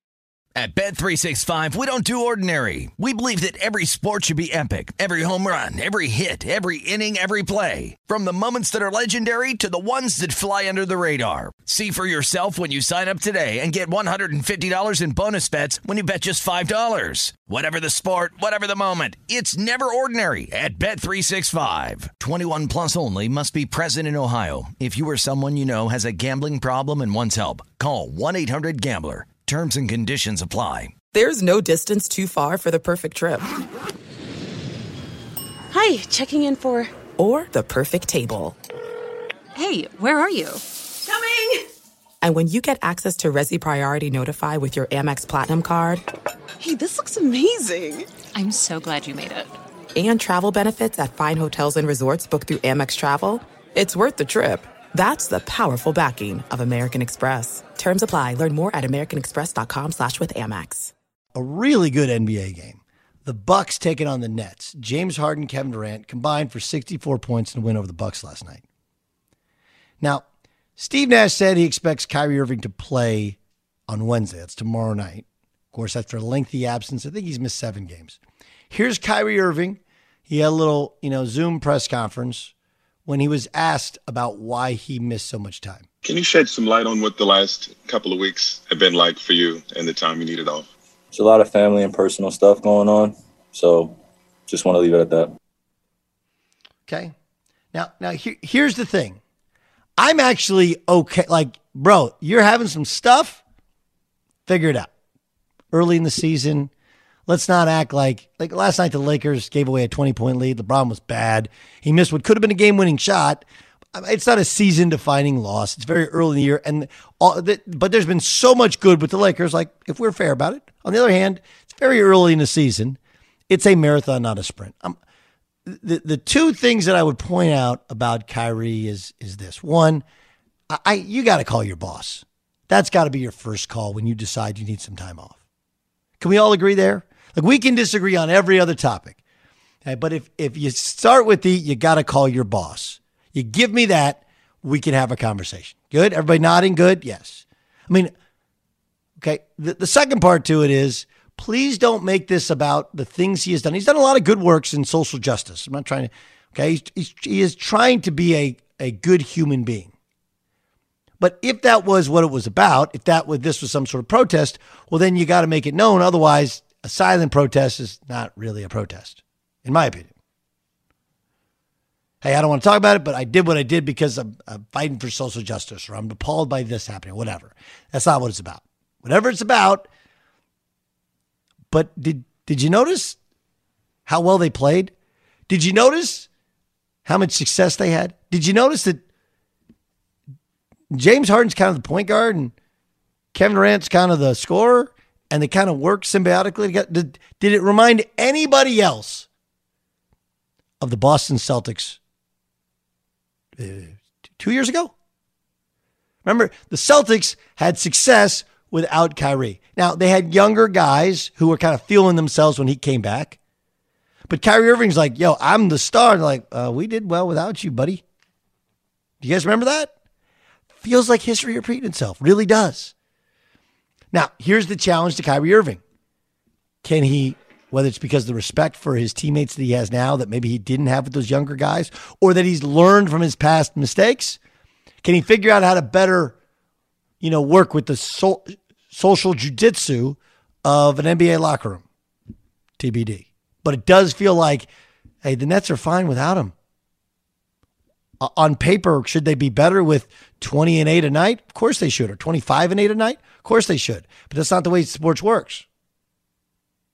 At Bet365, we don't do ordinary. We believe that every sport should be epic. Every home run, every hit, every inning, every play. From the moments that are legendary to the ones that fly under the radar. See for yourself when you sign up today and get $150 in bonus bets when you bet just $5. Whatever the sport, whatever the moment, it's never ordinary at Bet365. 21 plus only must be present in Ohio. If you or someone you know has a gambling problem and wants help, call 1-800-GAMBLER. Terms and conditions apply. There's no distance too far for the perfect trip. Hi, checking in for. Or the perfect table. Hey, where are you? Coming! And when you get access to Resy Priority Notify with your Amex Platinum card. Hey, this looks amazing! I'm so glad you made it. And travel benefits at fine hotels and resorts booked through Amex Travel. It's worth the trip. That's the powerful backing of American Express. Terms apply. Learn more at americanexpress.com slash with Amex. A really good NBA game. The Bucks taking on the Nets. James Harden, Kevin Durant combined for 64 points in a win over the Bucks last night. Now, Steve Nash said he expects Kyrie Irving to play on Wednesday. That's tomorrow night. Of course, after a lengthy absence, I think he's missed seven games. Here's Kyrie Irving. He had a little, you know, Zoom press conference when he was asked about why he missed so much time. Can you shed some light on what the last couple of weeks have been like for you and the time you needed off? There's a lot of family and personal stuff going on, so just want to leave it at that. Okay. Now, now here, here's the thing. I'm actually okay. Like, bro, you're having some stuff. Figure it out. Early in the season, let's not act like like last night the Lakers gave away a 20 point lead. LeBron was bad. He missed what could have been a game winning shot. It's not a season defining loss. It's very early in the year, and all that, but there's been so much good with the Lakers. Like if we're fair about it. On the other hand, it's very early in the season. It's a marathon, not a sprint. Um, the the two things that I would point out about Kyrie is is this one, I, I you got to call your boss. That's got to be your first call when you decide you need some time off. Can we all agree there? Like we can disagree on every other topic. Okay, but if if you start with the you got to call your boss. You give me that, we can have a conversation. Good? Everybody nodding? Good? Yes. I mean, okay, the, the second part to it is please don't make this about the things he has done. He's done a lot of good works in social justice. I'm not trying to, okay, he's, he's, he is trying to be a, a good human being. But if that was what it was about, if that was this was some sort of protest, well, then you got to make it known. Otherwise, a silent protest is not really a protest, in my opinion. Hey, I don't want to talk about it, but I did what I did because I'm, I'm fighting for social justice or I'm appalled by this happening, whatever. That's not what it's about. Whatever it's about. But did did you notice how well they played? Did you notice how much success they had? Did you notice that James Harden's kind of the point guard and Kevin Durant's kind of the scorer and they kind of work symbiotically together? Did, did it remind anybody else of the Boston Celtics uh, two years ago? Remember, the Celtics had success without Kyrie. Now, they had younger guys who were kind of feeling themselves when he came back. But Kyrie Irving's like, yo, I'm the star. They're like, uh, we did well without you, buddy. Do you guys remember that? Feels like history repeating itself. Really does. Now, here's the challenge to Kyrie Irving. Can he, whether it's because of the respect for his teammates that he has now that maybe he didn't have with those younger guys, or that he's learned from his past mistakes, can he figure out how to better, you know, work with the so- social jujitsu of an NBA locker room? TBD. But it does feel like, hey, the Nets are fine without him. Uh, on paper, should they be better with 20 and 8 a night? Of course they should. Or 25 and 8 a night? Of course they should. But that's not the way sports works.